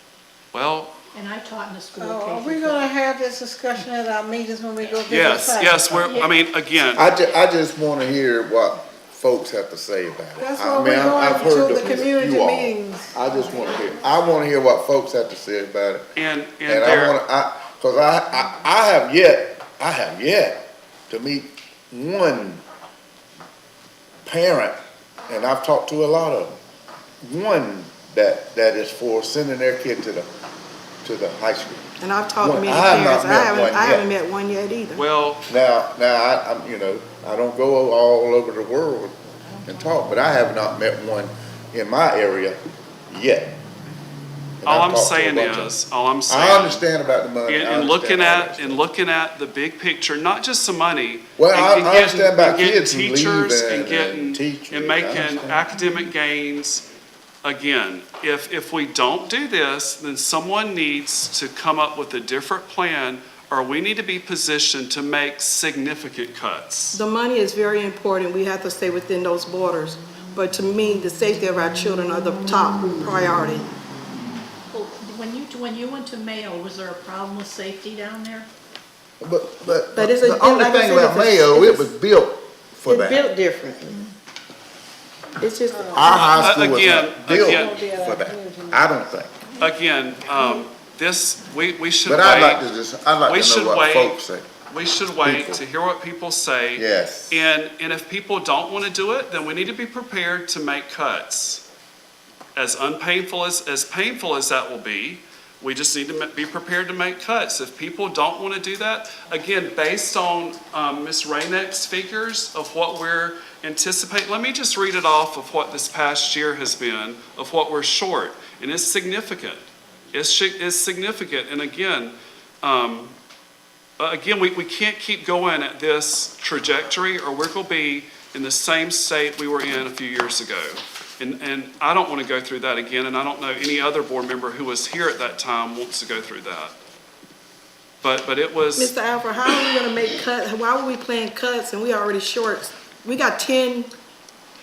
Well, And I taught in a school Oh, are we occasionally. gonna have this discussion at our meetings when we go visit? yes, sites? yes, we're, I mean, again, I ju- I just wanna hear what folks have to say about it. That's why I mean, we're I- Uh, I've going heard to the- the community you all. meetings. I just wanna hear, I wanna hear what folks have to say about it. and, and And I wanna, there, I, cause I, I, I have yet, I have yet to meet one parent, and I've talked to a lot of them, one that, that is for sending their kid to the, to the high school. And I've talked to One- many I have not parents, I met haven't, one I yet. haven't met one yet either. well, Now, now, I, I'm, you know, I don't go all over the world and talk, but I have not met one in my area yet. And all I've I'm talked to a saying bunch of- is, all I'm saying. I understand about the money. In, I in looking understand all at, that. in looking at the big picture, not just some money. Well, and- I- and I getting- understand about and getting kids who leave Teachers and and- and teachers, getting, and I making understand. academic gains. Again, if, if we don't do this, then someone needs to come up with a different plan or we need to be positioned to make significant cuts. The money is very important, we have to stay within those borders. But to me, the safety of our children are the top priority. Well, When you, when you went to Mayo, was there a problem with safety down there? But, but, But it's a- the only like I thing said, about it's a- Mayo, it it's- was built for It's that. built differently. It's just, Our high school was Again, not built again. for that, I don't think. Again, um, this, we, we should But I'd like wait, to just, I'd We like to should know what wait. folks say. we should wait People. to hear what people say. Yes. And, and if people don't want to do it, then we need to be prepared to make cuts. As unpainful as, as painful as that will be, we just need to ma- be prepared to make cuts. If people don't want to do that, again, based on um, Ms. Rainick's figures of what we're anticipating, let me just read it off of what this past year has been, of what we're short, and it's significant. It's, shi- it's significant, and again, um, uh, again, we, we can't keep going at this trajectory or we're going to be in the same state we were in a few years ago. And, and I don't want to go through that again, and I don't know any other board member who was here at that time wants to go through that. But, but it was, Mr. Alford, how are we gonna make cuts, why were we playing cuts and we already shorts? We got ten